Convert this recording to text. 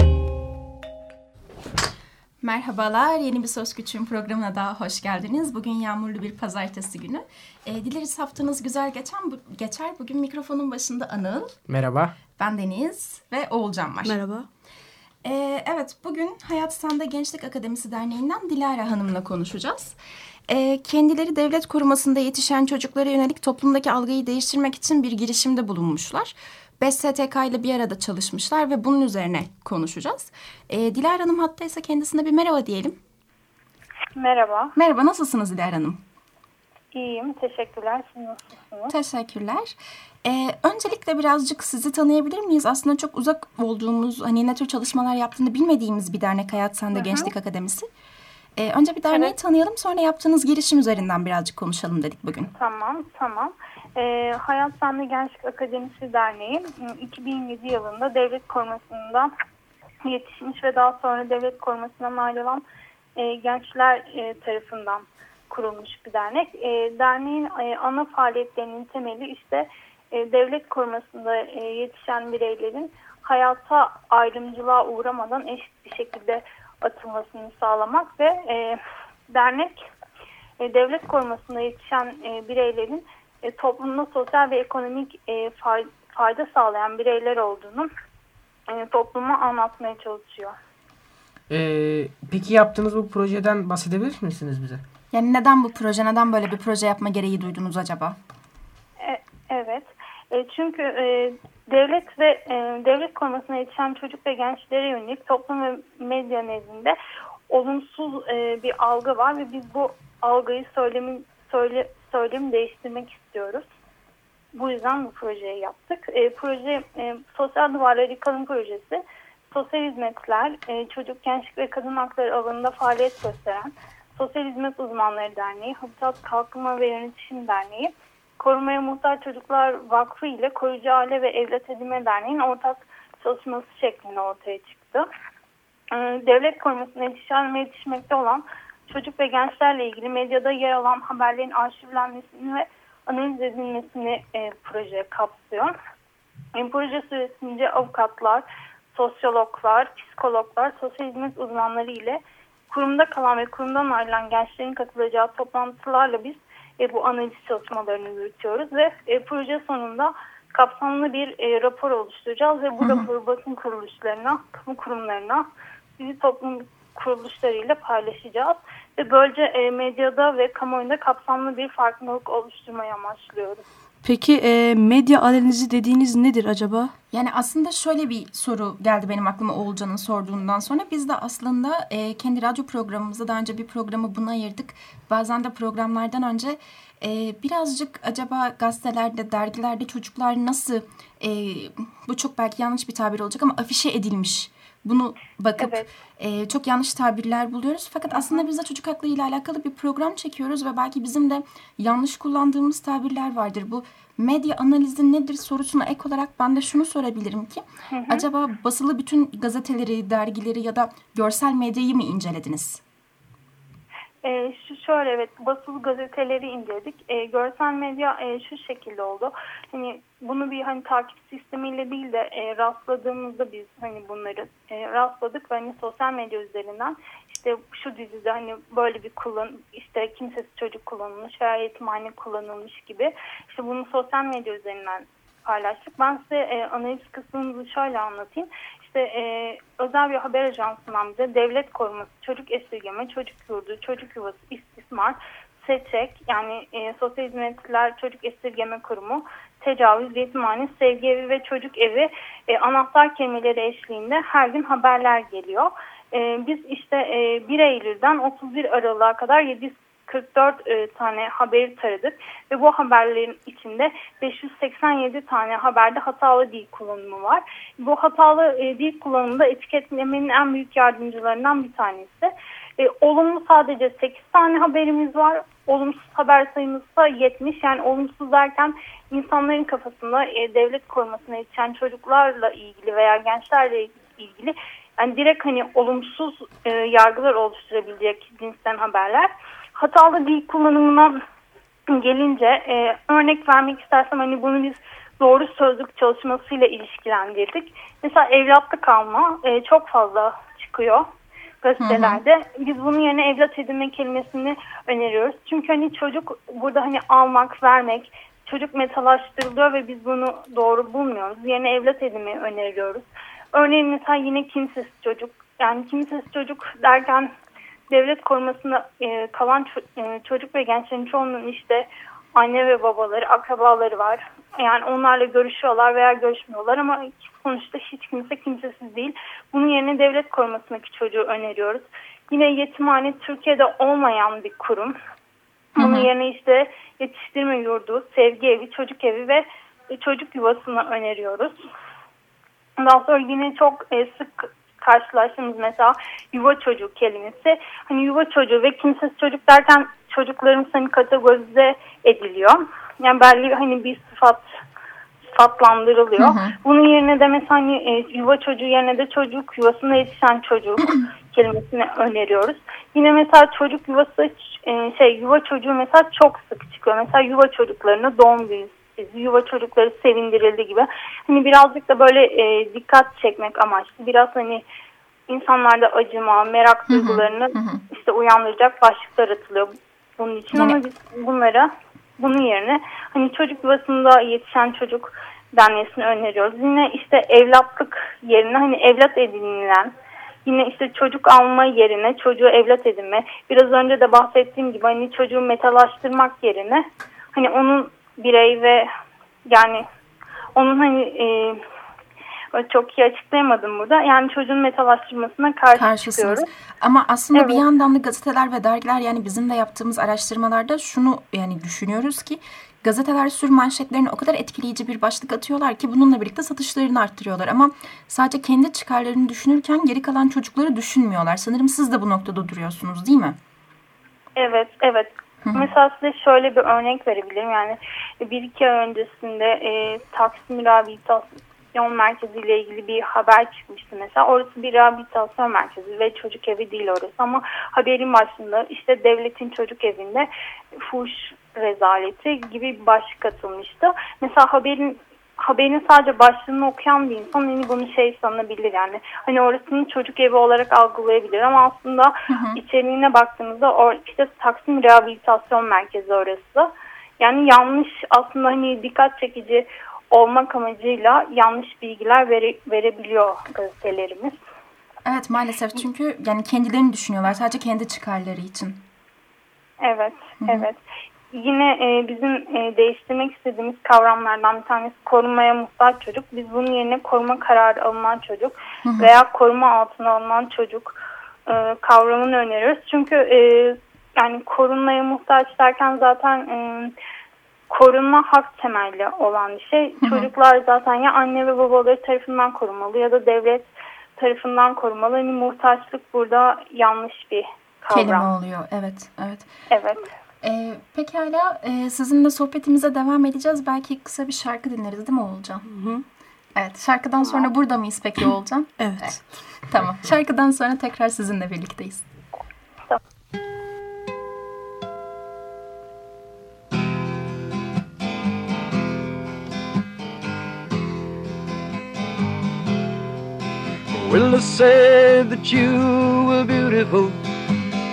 Merhabalar, yeni bir Söz Küçüğün programına daha hoş geldiniz. Bugün yağmurlu bir pazartesi günü. E, dileriz haftanız güzel geçen, bu, geçer. Bugün mikrofonun başında Anıl. Merhaba. Ben Deniz ve Oğulcan var. Merhaba. E, evet, bugün Hayat Sende Gençlik Akademisi Derneği'nden Dilara Hanım'la konuşacağız. E, kendileri devlet korumasında yetişen çocuklara yönelik toplumdaki algıyı değiştirmek için bir girişimde bulunmuşlar. 5 STK ile bir arada çalışmışlar ve bunun üzerine konuşacağız. E, Dilara Hanım hattaysa kendisine bir merhaba diyelim. Merhaba. Merhaba, nasılsınız Dilara Hanım? İyiyim, teşekkürler. Siz nasılsınız? Teşekkürler. Ee, öncelikle birazcık sizi tanıyabilir miyiz? Aslında çok uzak olduğumuz, hani ne tür çalışmalar yaptığını bilmediğimiz bir dernek Hayat Sende Gençlik Akademisi. Ee, önce bir derneği Evet. tanıyalım, sonra yaptığınız girişim üzerinden birazcık konuşalım dedik bugün. Tamam, tamam. Ee, Hayat Sende Gençlik Akademisi Derneği ıı, 2007 yılında devlet korumasında yetişmiş ve daha sonra devlet korumasından ayrılan e, gençler e, tarafından kurulmuş bir dernek. E, derneğin e, ana faaliyetlerinin temeli işte e, devlet korumasında e, yetişen bireylerin hayata ayrımcılığa uğramadan eşit bir şekilde atılmasını sağlamak ve e, dernek e, devlet korumasında yetişen e, bireylerin e, toplumda sosyal ve ekonomik e, fay- fayda sağlayan bireyler olduğunu e, topluma anlatmaya çalışıyor. Ee, peki yaptığınız bu projeden bahsedebilir misiniz bize? Yani neden bu proje, neden böyle bir proje yapma gereği duydunuz acaba? E, evet. E, çünkü e, devlet ve e, devlet korumasına yetişen çocuk ve gençlere yönelik toplum ve medya nezdinde olumsuz e, bir algı var ve biz bu algıyı söylemin söyle, söylemi değiştirmek istiyoruz. Bu yüzden bu projeyi yaptık. E, proje e, Sosyal Duvarlar Yıkalım projesi sosyal hizmetler, e, çocuk, gençlik ve kadın hakları alanında faaliyet gösteren Sosyal Hizmet Uzmanları Derneği, Habitat Kalkınma ve Yönetişim Derneği, Korumaya Muhtaç Çocuklar Vakfı ile Koruyucu Aile ve Evlat Edinme Derneği'nin ortak çalışması şeklinde ortaya çıktı. Ee, Devlet korumasına yetişen ve yetişmekte olan çocuk ve gençlerle ilgili medyada yer alan haberlerin arşivlenmesini ve analiz edilmesini e, proje kapsıyor. E, proje süresince avukatlar, sosyologlar, psikologlar, sosyal hizmet uzmanları ile kurumda kalan ve kurumdan ayrılan gençlerin katılacağı toplantılarla biz e, bu analiz çalışmalarını yürütüyoruz ve e, proje sonunda kapsamlı bir e, rapor oluşturacağız ve bu raporu basın kuruluşlarına, kamu kurumlarına, sivil toplum kuruluşlarıyla paylaşacağız ve böylece e, medyada ve kamuoyunda kapsamlı bir farkındalık oluşturmayı amaçlıyoruz. Peki e, medya analizi dediğiniz nedir acaba? Yani aslında şöyle bir soru geldi benim aklıma Oğulcan'ın sorduğundan sonra. Biz de aslında e, kendi radyo programımızda daha önce bir programı buna ayırdık. Bazen de programlardan önce e, birazcık acaba gazetelerde, dergilerde çocuklar nasıl, e, bu çok belki yanlış bir tabir olacak ama afişe edilmiş. Bunu bakıp Evet. e, çok yanlış tabirler buluyoruz. Fakat aslında biz de çocuk hakları ile alakalı bir program çekiyoruz ve belki bizim de yanlış kullandığımız tabirler vardır. Bu medya analizi nedir sorusuna ek olarak ben de şunu sorabilirim ki acaba basılı bütün gazeteleri, dergileri ya da görsel medyayı mı incelediniz? E, şu şöyle evet basılı gazeteleri inceledik. E, görsel medya e, şu şekilde oldu. Hani bunu bir hani takip sistemiyle değil de e, rastladığımızda biz hani bunları e, rastladık ve hani sosyal medya üzerinden işte şu dizide hani böyle bir kullan işte kimsesiz çocuk kullanılmış veya yetimhane kullanılmış gibi işte bunu sosyal medya üzerinden paylaştık. Ben size e, analiz kısmını şöyle anlatayım. İşte e, özel bir haber ajansından bize devlet koruması, çocuk esirgeme, çocuk yurdu, çocuk yuvası, istismar, SEÇEK yani e, Sosyal Hizmetler Çocuk Esirgeme Kurumu, tecavüz, yetimhane, sevgi evi ve çocuk evi e, anahtar kelimeleri eşliğinde her gün haberler geliyor. E, biz işte e, 1 Eylül'den 31 Aralık'a kadar 744 e, tane haberi taradık ve bu haberlerin içinde 587 tane haberde hatalı dil kullanımı var. Bu hatalı e, dil kullanımında etiketlemenin en büyük yardımcılarından bir tanesi. E, olumlu sadece 8 tane haberimiz var. Olumsuz haber sayımız ise 70. Yani olumsuz derken insanların kafasında e, devlet korumasına yetişen çocuklarla ilgili veya gençlerle ilgili yani direkt hani olumsuz e, yargılar oluşturabilecek cinsten haberler. Hatalı dil kullanımına gelince e, örnek vermek istersem hani bunu biz doğru sözlük çalışmasıyla ilişkilendirdik. Mesela evlatlık alma e, çok fazla çıkıyor gazetelerde. Hı hı. Biz bunun yerine evlat edinme kelimesini öneriyoruz. Çünkü hani çocuk burada hani almak, vermek, çocuk metalaştırılıyor ve biz bunu doğru bulmuyoruz. Yerine evlat edinmeyi öneriyoruz. Örneğin mesela yine kimsesiz çocuk. Yani kimsesiz çocuk derken devlet korumasında e, kalan e, çocuk ve gençlerin çoğunun işte anne ve babaları, akrabaları var. Yani onlarla görüşüyorlar veya görüşmüyorlar ama sonuçta hiç kimse kimsesiz değil. Bunun yerine devlet korumasındaki çocuğu öneriyoruz. Yine yetimhane Türkiye'de olmayan bir kurum. Bunun yerine işte yetiştirme yurdu, sevgi evi, çocuk evi ve çocuk yuvasını öneriyoruz. Daha sonra yine çok e, sık karşılaştığımız mesela yuva çocuğu kelimesi. Hani yuva çocuğu ve kimsesiz çocuk derken çocuklarımız hani kategorize ediliyor. Yani belli hani bir sıfat sıfatlandırılıyor. Hı hı. Bunun yerine de mesela hani e, yuva çocuğu yerine de çocuk yuvasında yetişen çocuk kelimesini öneriyoruz. Yine mesela çocuk yuvası e, şey yuva çocuğu mesela çok sık çıkıyor. Mesela yuva çocuklarına doğum günü yuva çocukları sevindirildi gibi. Hani birazcık da böyle e, dikkat çekmek amaçlı. Biraz hani insanlarda acıma, merak duygularını işte uyandıracak başlıklar atılıyor bunun için yani, ama biz bunlara bunun yerine hani çocuk yuvasında yetişen çocuk denmesini öneriyoruz. Yine işte evlatlık yerine hani evlat edinilen yine işte çocuk alma yerine çocuğu evlat edinme. Biraz önce de bahsettiğim gibi hani çocuğu metalaştırmak yerine hani onun birey ve yani onun hani e, çok iyi açıklayamadım burada. Yani çocuğun metalaştırmasına karşı Karşısınız. çıkıyoruz. Ama aslında evet. bir yandan da gazeteler ve dergiler yani bizim de yaptığımız araştırmalarda şunu yani düşünüyoruz ki gazeteler sür manşetlerine o kadar etkileyici bir başlık atıyorlar ki bununla birlikte satışlarını arttırıyorlar. Ama sadece kendi çıkarlarını düşünürken geri kalan çocukları düşünmüyorlar. Sanırım siz de bu noktada duruyorsunuz değil mi? Evet, evet. Hı. Mesela size şöyle bir örnek verebilirim. Yani bir iki ay öncesinde e, Taksim rehabilitasyon merkezi ile ilgili bir haber çıkmıştı mesela. Orası bir rehabilitasyon merkezi ve çocuk evi değil orası ama haberin başında işte devletin çocuk evinde fuş rezaleti gibi bir başlık atılmıştı. Mesela haberin haberin sadece başlığını okuyan bir insan hani bunu şey sanabilir yani hani orasını çocuk evi olarak algılayabilir ama aslında hı hı. içeriğine baktığımızda o işte Taksim Rehabilitasyon Merkezi orası. Yani yanlış aslında hani dikkat çekici olmak amacıyla yanlış bilgiler vere, verebiliyor gazetelerimiz. Evet maalesef çünkü yani kendilerini düşünüyorlar sadece kendi çıkarları için. Evet, Hı -hı. evet. Yine e, bizim e, değiştirmek istediğimiz kavramlardan bir tanesi korumaya muhtaç çocuk. Biz bunun yerine koruma kararı alınan çocuk Hı -hı. veya koruma altına alınan çocuk e, kavramını öneriyoruz. Çünkü e, yani korunmaya muhtaç derken zaten e, korunma hak temelli olan bir şey. Hı hı. Çocuklar zaten ya anne ve babaları tarafından korumalı ya da devlet tarafından korumalı. Hani muhtaçlık burada yanlış bir kavram. Kelime oluyor. Evet, evet. Evet. Ee, pekala e, sizinle sohbetimize devam edeceğiz. Belki kısa bir şarkı dinleriz değil mi Oğulcan? Hı hı. Evet şarkıdan sonra burada mıyız peki Oğulcan? evet. evet. Tamam şarkıdan sonra tekrar sizinle birlikteyiz. I said that you were beautiful.